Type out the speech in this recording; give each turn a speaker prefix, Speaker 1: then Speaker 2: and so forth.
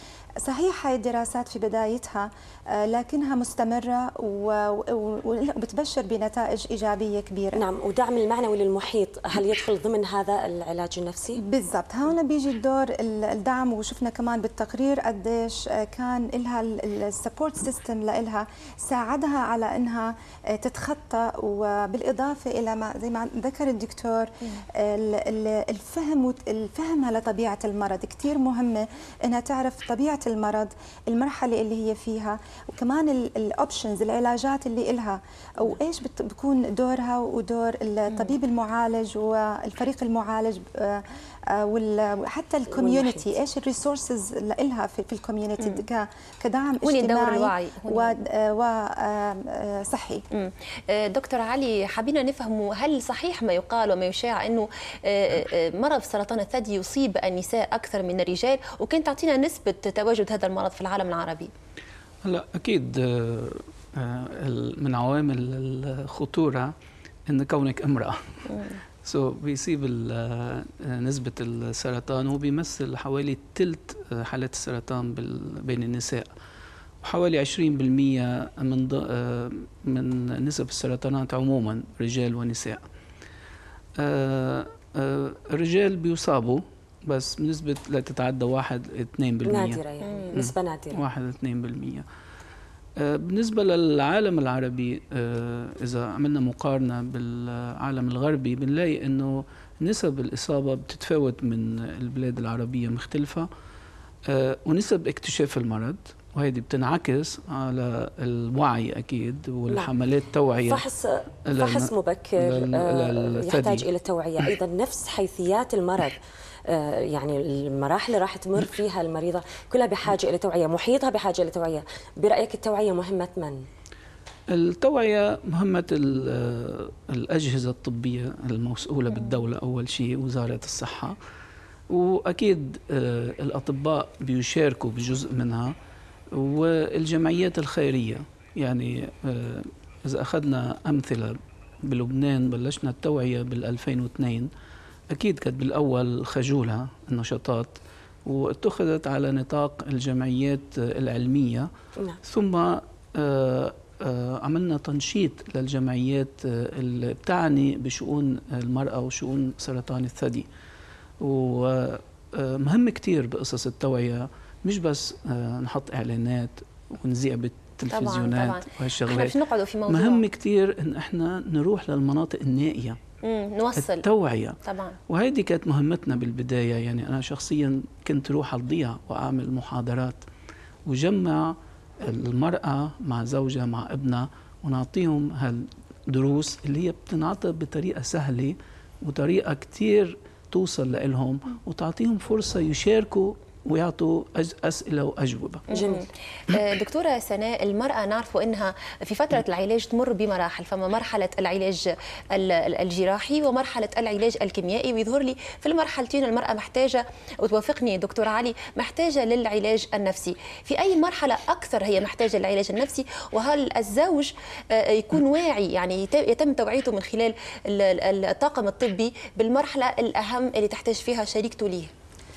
Speaker 1: صحيح هاي الدراسات في بدايتها لكنها مستمرة وبتبشر بنتائج إيجابية كبيرة.
Speaker 2: نعم ودعم المعنوي للمحيط هل يدخل ضمن هذا العلاج النفسي؟
Speaker 1: بالضبط. هون بيجي الدور ال- الدعم وشفنا كمان بالتقرير قديش آه، كان لها السبورت سيستم لها ساعدها على إنها آه، تتخطى وبالإضافة إلى ما زي ما ذكر الدكتور ال- ال- الفهم الفهمها لطبيعة المرض. كثير مهمة إنها تعرف طبيعة المرض المرحلة اللي هي فيها وكمان الاوبشنز العلاجات اللي إلها. وايش بت- بكون دورها ودور الطبيب المعالج والفريق المعالج آه، آه، وحتى الكوميونتي إيش الريسورسز لها في, في الكوميونتي كدعم اجتماعي. وصحي.
Speaker 3: آه، دكتور علي حابين نفهم هل صحيح ما يقال وما يشاع إنه مرض سرطان الثدي يصيب النساء أكثر من الرجال؟ وكان تعطينا نسبة تواجد هذا المرض في العالم العربي.
Speaker 4: هلا أكيد آه، آه، من عوامل الخطورة إن كونك امرأة. سو so بيصيب آه، نسبة السرطان وبيمثل حوالي ثلث حالات السرطان بين النساء. وحوالي 20% من من نسب السرطانات عموما رجال ونساء. الرجال بيصابوا بس بنسبة لا تتعدى واحد 2%
Speaker 2: نادرة يعني نسبة نادرة.
Speaker 4: واحد اثنين بالمية. آه، بالنسبة للعالم العربي آه، إذا عملنا مقارنة بالعالم الغربي بنلاقي أنه نسب الإصابة بتتفاوت من البلاد العربية مختلفة آه، ونسب اكتشاف المرض وهذه بتنعكس على الوعي أكيد والحملات توعية
Speaker 2: فحص فحص مبكر. يحتاج إلى توعية. أيضا نفس حيثيات المرض يعني المراحل اللي راح تمر فيها المريضة كلها بحاجة إلى توعية محيطها بحاجة إلى توعية. برأيك التوعية مهمة من؟
Speaker 4: التوعية مهمة ال- الأجهزة الطبية المسؤولة بالدولة أول شيء وزارة الصحة. وأكيد آه، الأطباء بيشاركوا بجزء منها والجمعيات الخيرية. يعني آه، إذا أخذنا أمثلة بلبنان بلشنا التوعية بال 2002 أكيد كانت بالأول خجولة النشاطات واتخذت على نطاق الجمعيات العلمية.
Speaker 2: نعم.
Speaker 4: ثم آه، آه، عملنا تنشيط للجمعيات آه، اللي بتعني بشؤون المرأة وشؤون سرطان الثدي. ومهم كتير بقصص التوعية. مش بس نحط إعلانات ونذيع بالتلفزيونات وهالشغلات. مهم كتير إن إحنا نروح للمناطق النائية.
Speaker 3: مم. نوصل.
Speaker 4: التوعية.
Speaker 3: طبعا
Speaker 4: وهيدي كانت مهمتنا بالبداية. يعني أنا شخصيا كنت روح على الضيعة وأعمل محاضرات وجمع المرأة مع زوجها مع ابنها ونعطيهم هالدروس اللي هي بتنعطى بطريقة سهلة وطريقة كتير توصل لهم وتعطيهم فرصة يشاركوا ويعطوا أسئلة وأجوبة.
Speaker 2: جميل.
Speaker 3: آه، دكتورة سناء المرأة نعرف أنها في فترة العلاج تمر بمراحل فما مرحلة العلاج ال- ال- الجراحي ومرحلة العلاج الكيميائي. ويظهر لي في المرحلتين المرأة محتاجة وتوافقني دكتور علي محتاجة للعلاج النفسي. في أي مرحلة أكثر هي محتاجة للعلاج النفسي؟ وهل الزوج آه، يكون واعي يعني يت- يتم توعيته من خلال ال- ال- الطاقم الطبي بالمرحلة الأهم اللي تحتاج فيها شريكته ليه؟